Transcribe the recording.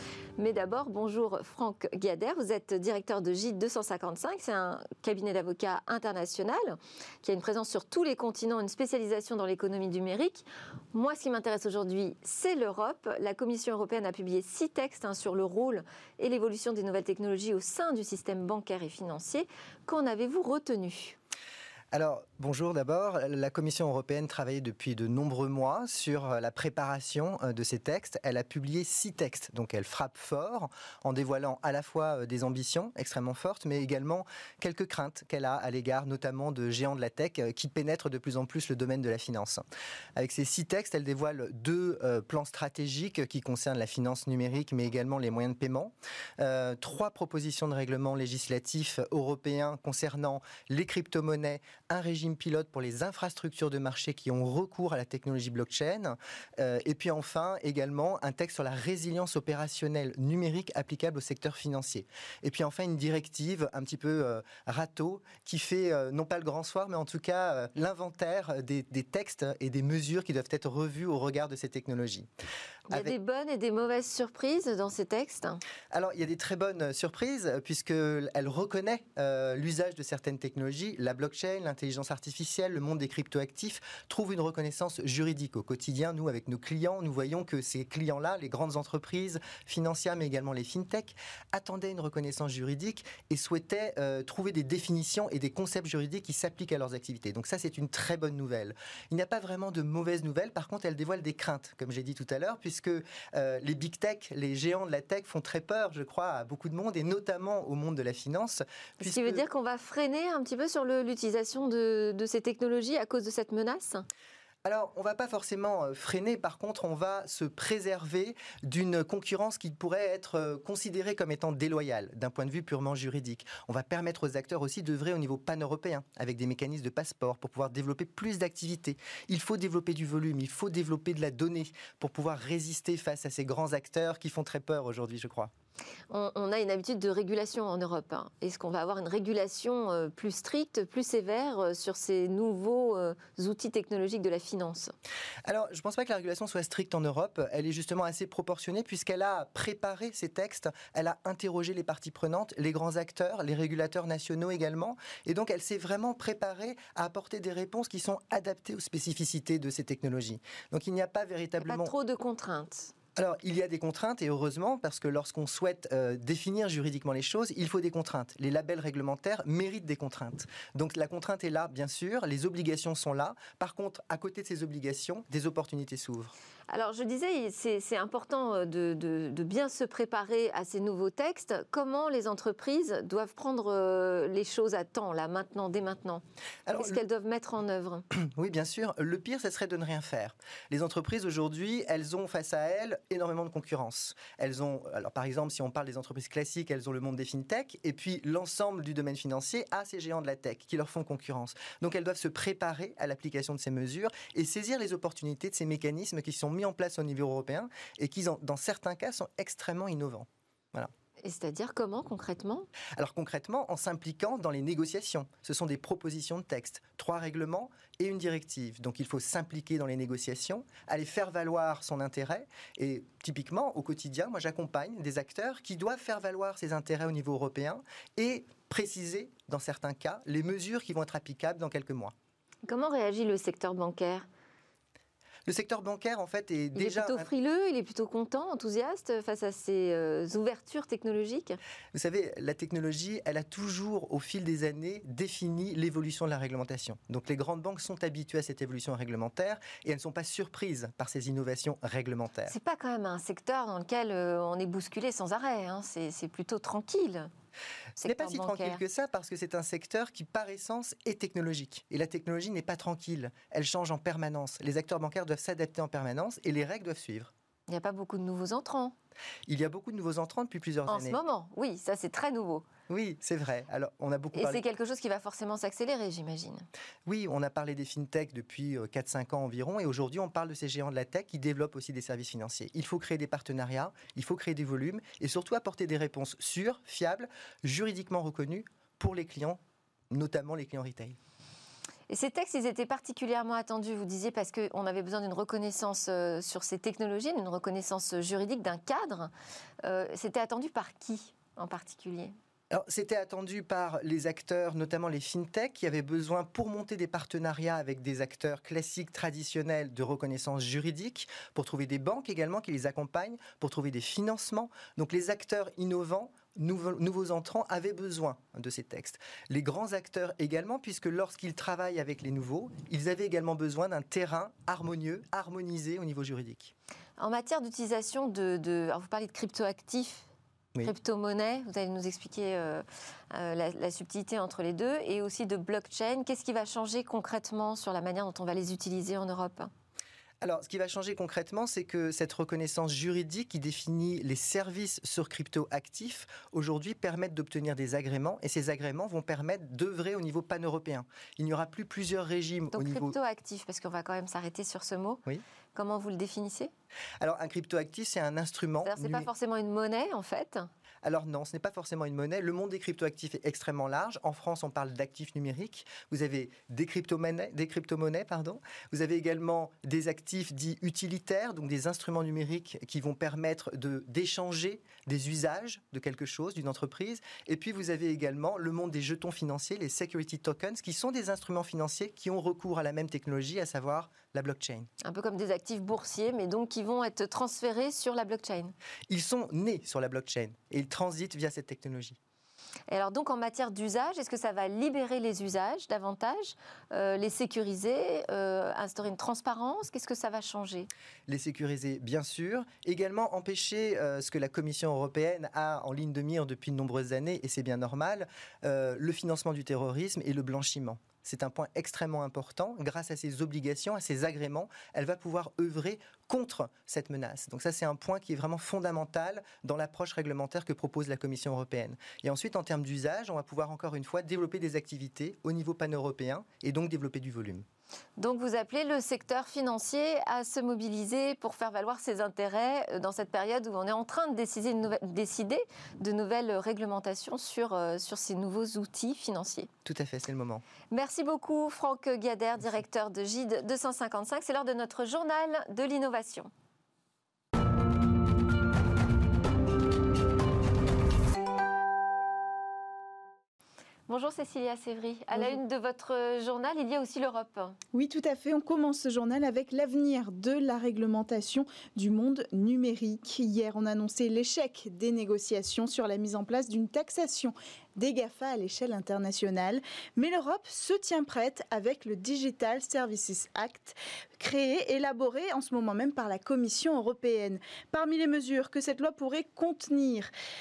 Mais d'abord, bonjour Franck Gader, vous êtes directeur de J255, c'est un cabinet d'avocats international qui a une présence sur tous les continents, une spécialisation dans l'économie numérique. Moi, ce qui m'intéresse aujourd'hui, c'est l'Europe. La Commission européenne a publié six textes hein, sur le rôle et l'évolution des nouvelles technologies au sein du système bancaire et financier. Qu'en avez-vous retenu? Alors, bonjour d'abord. La Commission européenne travaillait depuis de nombreux mois sur euh, la préparation euh, de ces textes. Elle a publié six textes, donc elle frappe fort en dévoilant à la fois euh, des ambitions extrêmement fortes, mais également quelques craintes qu'elle a à l'égard notamment de géants de la tech qui pénètrent de plus en plus le domaine de la finance. Avec ces six textes, elle dévoile deux plans stratégiques qui concernent la finance numérique, mais également les moyens de paiement. trois propositions de règlement législatif européen concernant les crypto-monnaies, un régime pilote pour les infrastructures de marché qui ont recours à la technologie blockchain, euh, et puis enfin également un texte sur la résilience opérationnelle numérique applicable au secteur financier. Et puis enfin une directive un petit peu euh, râteau qui fait euh, non pas le grand soir, mais en tout cas l'inventaire des, textes et des mesures qui doivent être revues au regard de ces technologies. Il y a des bonnes et des mauvaises surprises dans ces textes? Alors, il y a des très bonnes surprises, puisqu'elle reconnaît l'usage de certaines technologies, la blockchain, l'intelligence artificielle, le monde des cryptoactifs trouve une reconnaissance juridique au quotidien. Nous, avec nos clients, nous voyons que ces clients-là, les grandes entreprises financières, mais également les fintech, attendaient une reconnaissance juridique et souhaitaient euh, trouver des définitions et des concepts juridiques qui s'appliquent à leurs activités. Donc ça, c'est une très bonne nouvelle. Il n'y a pas vraiment de mauvaises nouvelles. Par contre, elle dévoile des craintes, comme j'ai dit tout à l'heure, puisque euh, les big tech, les géants de la tech font très peur, je crois, à beaucoup de monde et notamment au monde de la finance. Ce qui veut dire qu'on va freiner un petit peu sur l'utilisation de, ces technologies à cause de cette menace? Alors, on ne va pas forcément euh, freiner, par contre, on va se préserver d'une concurrence qui pourrait être euh, considérée comme étant déloyale d'un point de vue purement juridique. On va permettre aux acteurs aussi d'œuvrer au niveau pan-européen avec des mécanismes de passeport pour pouvoir développer plus d'activités. Il faut développer du volume, il faut développer de la donnée pour pouvoir résister face à ces grands acteurs qui font très peur aujourd'hui, je crois on, a une habitude de régulation en Europe. Hein. Est-ce qu'on va avoir une régulation euh, plus stricte, plus sévère euh, sur ces nouveaux euh, outils technologiques de la finance? Alors, je ne pense pas que la régulation soit stricte en Europe. Elle est justement assez proportionnée puisqu'elle a préparé ces textes, elle a interrogé les parties prenantes, les grands acteurs, les régulateurs nationaux également. Et donc, elle s'est vraiment préparée à apporter des réponses qui sont adaptées aux spécificités de ces technologies. Donc, il n'y a pas véritablement... pas trop de contraintes. Alors, il y a des contraintes, et heureusement, parce que lorsqu'on souhaite euh, définir juridiquement les choses, il faut des contraintes. Les labels réglementaires méritent des contraintes. Donc, la contrainte est là, bien sûr, les obligations sont là. Par contre, à côté de ces obligations, des opportunités s'ouvrent. Alors, je disais, c'est important euh, de, bien se préparer à ces nouveaux textes. Comment les entreprises doivent prendre euh, les choses à temps, là, maintenant, dès maintenant? Qu'est-ce qu'elles doivent mettre en œuvre? Oui, bien sûr. Le pire, ce serait de ne rien faire. Les entreprises, aujourd'hui, elles ont face à elles énormément de concurrence. Elles ont, alors par exemple, si on parle des entreprises classiques, elles ont le monde des fintech, et puis l'ensemble du domaine financier a ces géants de la tech qui leur font concurrence. Donc elles doivent se préparer à l'application de ces mesures et saisir les opportunités de ces mécanismes qui sont mis en place au niveau européen et qui, dans certains cas, sont extrêmement innovants. Voilà. Et c'est-à-dire comment concrètement? Alors concrètement, en s'impliquant dans les négociations. Ce sont des propositions de texte, trois règlements et une directive. Donc il faut s'impliquer dans les négociations, aller faire valoir son intérêt. Et typiquement, au quotidien, moi j'accompagne des acteurs qui doivent faire valoir ces intérêts au niveau européen et préciser, dans certains cas, les mesures qui vont être applicables dans quelques mois. Comment réagit le secteur bancaire? Le secteur bancaire, en fait, est déjà... Il est plutôt frileux, il est plutôt content, enthousiaste face à ces euh, ouvertures technologiques? Vous savez, la technologie, elle a toujours, au fil des années, défini l'évolution de la réglementation. Donc les grandes banques sont habituées à cette évolution réglementaire et elles ne sont pas surprises par ces innovations réglementaires. C'est pas quand même un secteur dans lequel euh, on est bousculé sans arrêt, hein. c'est plutôt tranquille. Ce n'est pas si tranquille que ça parce que c'est un secteur qui, par essence, est technologique. Et la technologie n'est pas tranquille. Elle change en permanence. Les acteurs bancaires doivent s'adapter en permanence et les règles doivent suivre. Il n'y a pas beaucoup de nouveaux entrants. Il y a beaucoup de nouveaux entrants depuis plusieurs années. En ce moment, oui, ça c'est très nouveau. Oui, c'est vrai. Alors, on a beaucoup Et c'est quelque chose qui va forcément s'accélérer, j'imagine. Oui, on a parlé des fintechs depuis 4-5 euh, ans environ, et aujourd'hui, on parle de ces géants de la tech qui développent aussi des services financiers. Il faut créer des partenariats, il faut créer des volumes, et surtout apporter des réponses sûres, fiables, juridiquement reconnues pour les clients, notamment les clients retail. Ces textes, ils étaient particulièrement attendus, vous disiez, parce qu'on avait besoin d'une reconnaissance euh, sur ces technologies, d'une reconnaissance juridique, d'un cadre. Euh, c'était attendu par qui en particulier? C'était attendu par les acteurs, notamment les fintechs, qui avaient besoin, pour monter des partenariats avec des acteurs classiques, traditionnels de reconnaissance juridique, pour trouver des banques également qui les accompagnent, pour trouver des financements. Donc les acteurs innovants nouveaux, entrants avaient besoin de ces textes. Les grands acteurs également, puisque lorsqu'ils travaillent avec les nouveaux, ils avaient également besoin d'un terrain harmonieux, harmonisé au niveau juridique. En matière d'utilisation de, vous parlez de cryptoactifs, crypto-monnaie, vous allez nous expliquer euh, euh, la, subtilité entre les deux, et aussi de blockchain. Qu'est-ce qui va changer concrètement sur la manière dont on va les utiliser en Europe? Alors, ce qui va changer concrètement, c'est que cette reconnaissance juridique qui définit les services sur crypto-actifs, aujourd'hui, permettent d'obtenir des agréments, et ces agréments vont permettre d'œuvrer au niveau pan-européen. Il n'y aura plus plusieurs régimes Donc, au niveau... crypto-actif, parce qu'on va quand même s'arrêter sur ce mot. Oui. Comment vous le définissez? Alors, un crypto-actif, c'est un instrument... C'est n'est pas forcément une monnaie, en fait? Alors non, ce n'est pas forcément une monnaie. Le monde des cryptoactifs est extrêmement large. En France, on parle d'actifs numériques. Vous avez des crypto-monnaies, des crypto-monnaies, pardon. Vous avez également des actifs dits utilitaires, donc des instruments numériques qui vont permettre de d'échanger des usages de quelque chose, d'une entreprise. Et puis vous avez également le monde des jetons financiers, les security tokens, qui sont des instruments financiers qui ont recours à la même technologie, à savoir la blockchain. Un peu comme des actifs boursiers, mais donc qui vont être transférés sur la blockchain. Ils sont nés sur la blockchain et ils transitent via cette technologie. Et alors donc en matière d'usage, est-ce que ça va libérer les usages davantage, euh, les sécuriser, euh, instaurer une transparence? Qu'est-ce que ça va changer? Les sécuriser, bien sûr. Également empêcher euh, ce que la Commission européenne a en ligne de mire depuis de nombreuses années, et c'est bien normal, le financement du terrorisme et le blanchiment. C'est un point extrêmement important. Grâce à ses obligations, à ses agréments, elle va pouvoir œuvrer contre cette menace. Donc ça, c'est un point qui est vraiment fondamental dans l'approche réglementaire que propose la Commission européenne. Et ensuite, en termes d'usage, on va pouvoir encore une fois développer des activités au niveau pan-européen et donc développer du volume. Donc vous appelez le secteur financier à se mobiliser pour faire valoir ses intérêts euh, dans cette période où on est en train de décider, décider de nouvelles réglementations sur, euh, sur ces nouveaux outils financiers. Tout à fait, c'est le moment. Merci beaucoup Franck Gader, directeur de GIDE 255. C'est l'heure de notre journal de l'innovation. Bonjour Cécilia Sévry. À la une de votre journal, il y a aussi l'Europe. Oui, tout à fait. On commence ce journal avec l'avenir de la réglementation du monde numérique. Hier, on a annoncé l'échec des négociations sur la mise en place d'une taxation des GAFA à l'échelle internationale. Mais l'Europe se tient prête avec le Digital Services Act, créé, élaboré en ce moment même par la Commission européenne. Parmi les mesures que cette loi pourrait contenir,